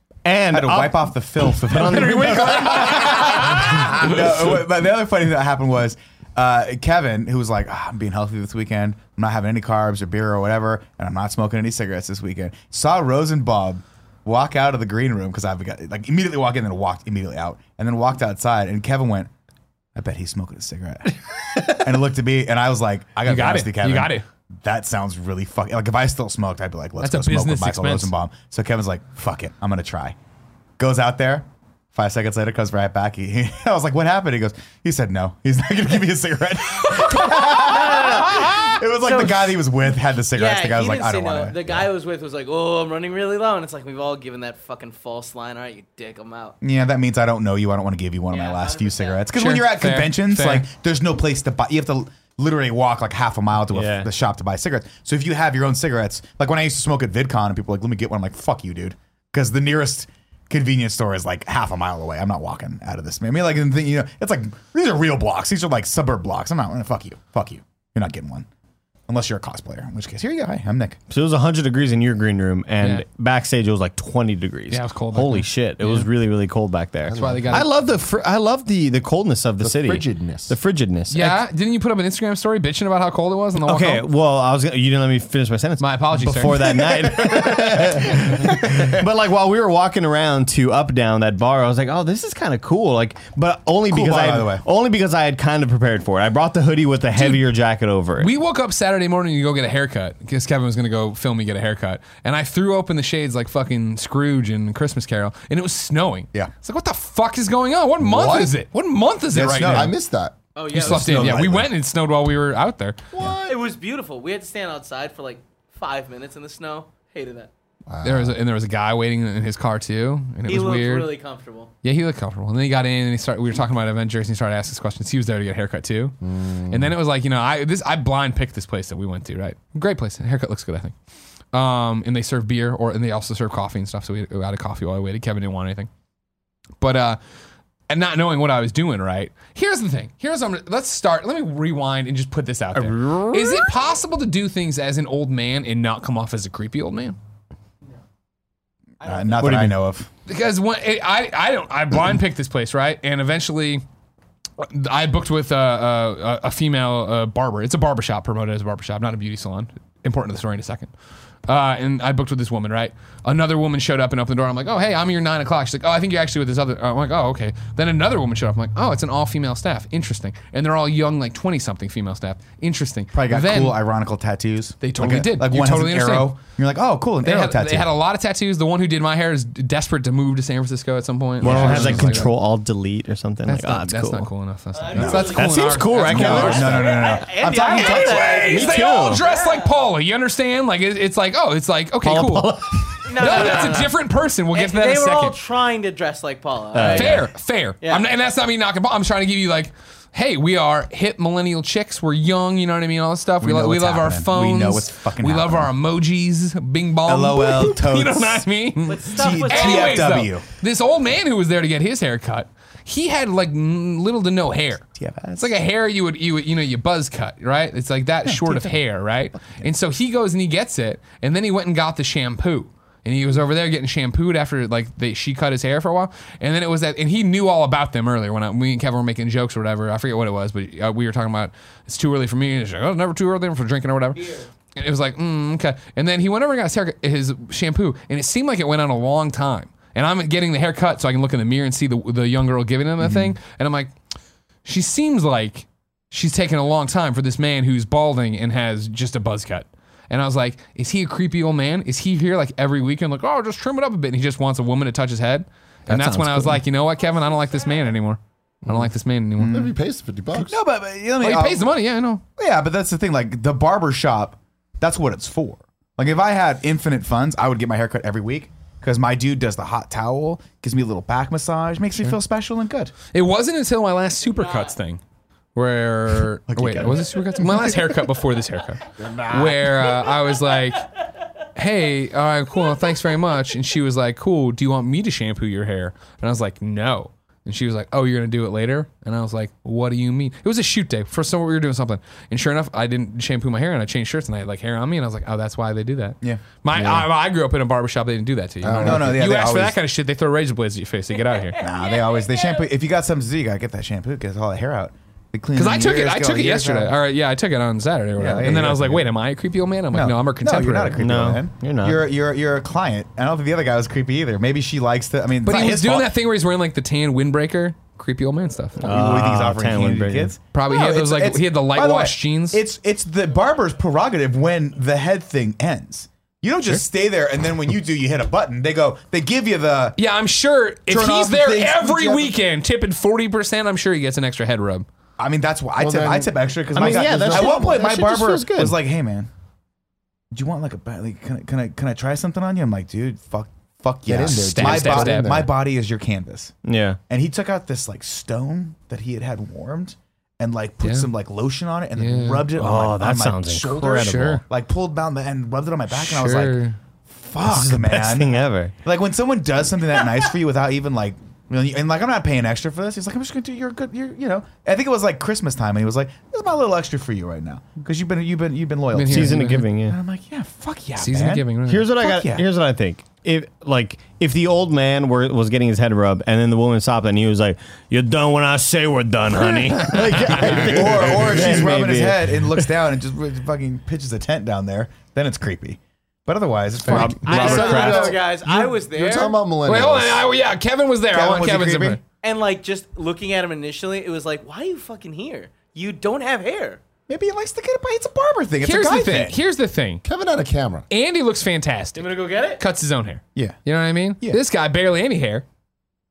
and I had to up- wipe off the filth. of no, what- but the other funny thing that happened was uh, Kevin, who was like, "Ah, I'm being healthy this weekend. I'm not having any carbs or beer or whatever, and I'm not smoking any cigarettes this weekend. Saw Rose and Bob walk out of the green room because I've got like immediately walk in, then walked immediately out, and then walked outside. And Kevin went, I bet he's smoking a cigarette. and it looked at me, and I was like, I got, You got it. honestly, Kevin, You got it. That sounds really fucking like if I still smoked, I'd be like, let's That's a go smoke with business Michael expense. Rosenbaum. So Kevin's like, fuck it, I'm gonna try. Goes out there. Five seconds later, comes right back. He, he- I was like, "What happened?" He goes, "He said no. He's not gonna give me a cigarette." it was like So- the guy that he was with had the cigarettes. the guy was he like, didn't "I say don't no. want The to." guy I was with was like, "Oh, I'm running really low," and it's like we've all given that fucking false line. All right, you dick, I'm out. Yeah, that means I don't know you. I don't want to give you one of my Yeah, last few 100%. cigarettes because Sure, when you're at fair, conventions, fair. like there's no place to buy. You have to literally walk like half a mile to a, Yeah. the shop to buy cigarettes. So if you have your own cigarettes, like when I used to smoke at VidCon, and people were like, "Let me get one," I'm like, "Fuck you, dude," because the nearest convenience store is like half a mile away. I'm not walking out of this. I mean, like, and the, you know, it's like these are real blocks. These are like suburb blocks. I'm not. eh, Fuck you. Fuck you. You're not getting one. Unless you're a cosplayer, in which case, here you go. Hi, I'm Nick. So it was 100 degrees in your green room, and Yeah. backstage it was like 20 degrees. Yeah, it was cold back Holy there. shit! It was really, really cold back there. That's why they got I it. love the fr- I love the the coldness of the, city. frigidness. The frigidness. Yeah, didn't you put up an Instagram story bitching about how cold it was? And the walk Okay, home? well, I was gonna, you didn't let me finish my sentence. Uh-huh. My apologies, sir. Before that night, but like while we were walking around to up down that bar, I was like, "Oh, this is kind of cool." Like, but only because bar, I by had, the way. only because I had kind of prepared for it. I brought the hoodie with the heavier jacket over it. We woke up Saturday morning to go get a haircut because Kevin was going to go film me get a haircut. And I threw open the shades like fucking Scrooge in Christmas Carol and it was snowing. Yeah. It's like, what the fuck is going on? What month What? is it? What month is it Yeah, right snow. now? I missed that. Oh yeah, you it slept was, in. Yeah, we lightly. went and it snowed while we were out there. it was beautiful. We had to stand outside for like five minutes in the snow. Hated that. There was a, and there was a guy waiting in his car too, and it He was looked weird. really comfortable. yeah, he looked comfortable. And then he got in and he started. We were talking about Avengers and he started asking us questions. He was there to get a haircut too. And then it was like, you know, I this I blind picked this place that we went to. Right, great place. Haircut looks good, I think. Um, and they serve beer, or and they also serve coffee and stuff. So we we had a coffee while I waited. Kevin didn't want anything, but uh, and not knowing what I was doing. Right. Here's the thing. Here's what I'm. Let's start. Let me rewind and just put this out there. Is it possible to do things as an old man and not come off as a creepy old man? Uh, not that I know of. because when it, I I don't I blind picked this place right, and eventually I booked with a a, a female uh barber. It's a barbershop promoted as a barbershop, not a beauty salon. Important to the story in a second. Uh, and I booked with this woman, right? Another woman showed up and opened the door. I'm like, oh, hey, I'm your nine o'clock. She's like, oh, I think you're actually with this other. I'm like, oh, okay. Then another woman showed up. I'm like, oh, it's an all female staff. Interesting. And they're all young, like 20 something female staff. Interesting. Probably got Then- cool, ironical tattoos. They totally like a- did. Like You one totally has an understand. arrow. And you're like, oh, cool, an They arrow had, tattoo. they had a lot of tattoos. The one who did my hair is desperate to move to San Francisco at some point. One of them Yeah. has like Something that. Control Alt Delete or something. That's, ah, like, not, oh, it's that's cool. not cool enough. That's not, know. that's, that's That cool seems in our- cool, that's right, in our Kevin? style. no, no, no, no, no. I'm Andy, talking I touch- hate that. Anyways, Me they all too. dress like Paula. You understand? Like it, it's like oh, it's like okay, cool. No, No, no, no, that's no, a no. different person. We'll get to that they in a were second. all trying to dress like Paula. alright? fair, fair. Yeah. I'm not, and that's not me knocking. Paula. I'm trying to give you like. Hey, we are hip millennial chicks. We're young, you know what I mean? All this stuff. We, We lo- know we what's love our happening. phones. We know what's fucking We love our happening. emojis. Bing bong. LOL you know totes. what I mean? But stuff T- was T- all- Anyways, though, TFW. this old man who was there to get his hair cut, he had like n- little to no hair. TFS. It's like a hair you would you would, you know you buzz cut right. It's like that short of hair right. And so he goes and he gets it, and then he went and got the shampoo. And he was over there getting shampooed after like they, she cut his hair for a while, and then it was that. And he knew all about them earlier when I, me and Kevin were making jokes or whatever. I forget what it was, but uh, we were talking about it's too early for me. And he's like, oh, it's never too early for drinking or whatever. And it was like, mm, okay. And then he went over and got his, haircut, his shampoo, and it seemed like it went on a long time. And I'm getting the haircut so I can look in the mirror and see the, the young girl giving him the thing. And I'm like, she seems like she's taking a long time for this man who's balding and has just a buzz cut. And I was like, is he a creepy old man? Is he here like every weekend? Like, oh, just trim it up a bit. And he just wants a woman to touch his head. And That that's when I sounds was cool. Mm. like, you know what, Kevin? I don't like this man anymore. I don't like this man anymore. Maybe he pays the 50 bucks. No, but, but you know, what Well, I mean? he Uh, pays the money. Yeah, I know. Yeah, but that's the thing. Like the barber shop, that's what it's for. Like if I had infinite funds, I would get my haircut every week because my dude does the hot towel, gives me a little back massage, makes me feel special and good. It wasn't until my last supercuts thing. Where wait, Kevin. was it supercuts? My last haircut before this haircut, where uh, I was like, "Hey, all right, cool, thanks very much." And she was like, "Cool, do you want me to shampoo your hair?" And I was like, "No." And she was like, "Oh, you're gonna do it later?" And I was like, "What do you mean?" It was a shoot day. First time we were doing something, and sure enough, I didn't shampoo my hair, and I changed shirts, and I had like hair on me, and I was like, "Oh, that's why they do that." Yeah. my I, I grew up in a barbershop. They didn't do that to you. Oh, no, no, yeah, you they ask for that always- kind of shit, they throw razor blades at your face. They get out of here. Nah, they always they shampoo. If you got some disease, you gotta get that shampoo, get all that hair out. Because I took it, I took it yesterday. All right, yeah, I took it on Saturday, or whatever. yeah, and then yeah, I was like, yeah. "Wait, am I a creepy old man?" I'm like, "No, I'm a contemporary." No, you're not a creepy No, old man. you're not. You're you're you're a client. I don't think the other guy was creepy either. Maybe she likes the. I mean, But he was doing that thing where he's wearing like the tan windbreaker, creepy old man stuff. Who do you think he's Ah, offering Tan candy to Lindbergh. kids? Probably he had those, like, he had the light by wash jeans. It's it's the barber's prerogative when the head thing ends. You don't just stay there and then when you do, you hit a button. They go, they give you the. yeah, I'm sure if Turn he's off the there things every together. weekend, tipping forty percent, I'm sure he gets an extra head rub. I mean, that's why I Well, tip. then- I tip extra because I mean, yeah, that at shit- one point that my shit just barber feels good. was like, "Hey man, do you want like a ba- like can I, can I can I try something on you?" I'm like, "Dude, fuck fuck yeah, in there, dude. my Stab, body stab, my stab. body is your canvas." Yeah. and he took out this like stone that he had had warmed and like put Yeah. some like lotion on it and then Yeah. rubbed it on my, Oh, that on my sounds shoulder. incredible. Sure. Like pulled down the and rubbed it on my back and I was Sure. like, "Fuck, This is the man!" best thing ever. Like when someone does something that nice for you without even like. really- And like I'm not paying extra for this. He's like, I'm just gonna do your good, your, you know. I think it was like Christmas time, and he was like, "This is my little extra for you right now, because you've been, you've been, you've been loyal." Been to here. me." Season of giving, And yeah. I'm like, "Yeah, fuck yeah, Season man." of giving. Right? Here's what I Fuck got. yeah. Here's what I think. If like if the old man were was getting his head rubbed and then the woman stopped and he was like, "You're done when I say we're done, honey." like, I think- or or if she's Then rubbing his maybe. head and looks down and just fucking pitches a tent down there, then it's creepy. But otherwise, it's fine. Rob- I Robert don't Kraft. know, guys. I was there. You're talking about millennials. Wait, hold on. I, yeah, Kevin was there. I Kevin, want was he Kevin's creepy? input. And like just looking at him initially, it was like, why are you fucking here? You don't have hair. Maybe he likes to get it by it's a barber thing. It's Here's a guy the thing. Here's the thing. Kevin had a camera. Andy looks You fantastic. want to go get it? Cuts his own hair. yeah. You know what I mean? Yeah. This guy barely any hair.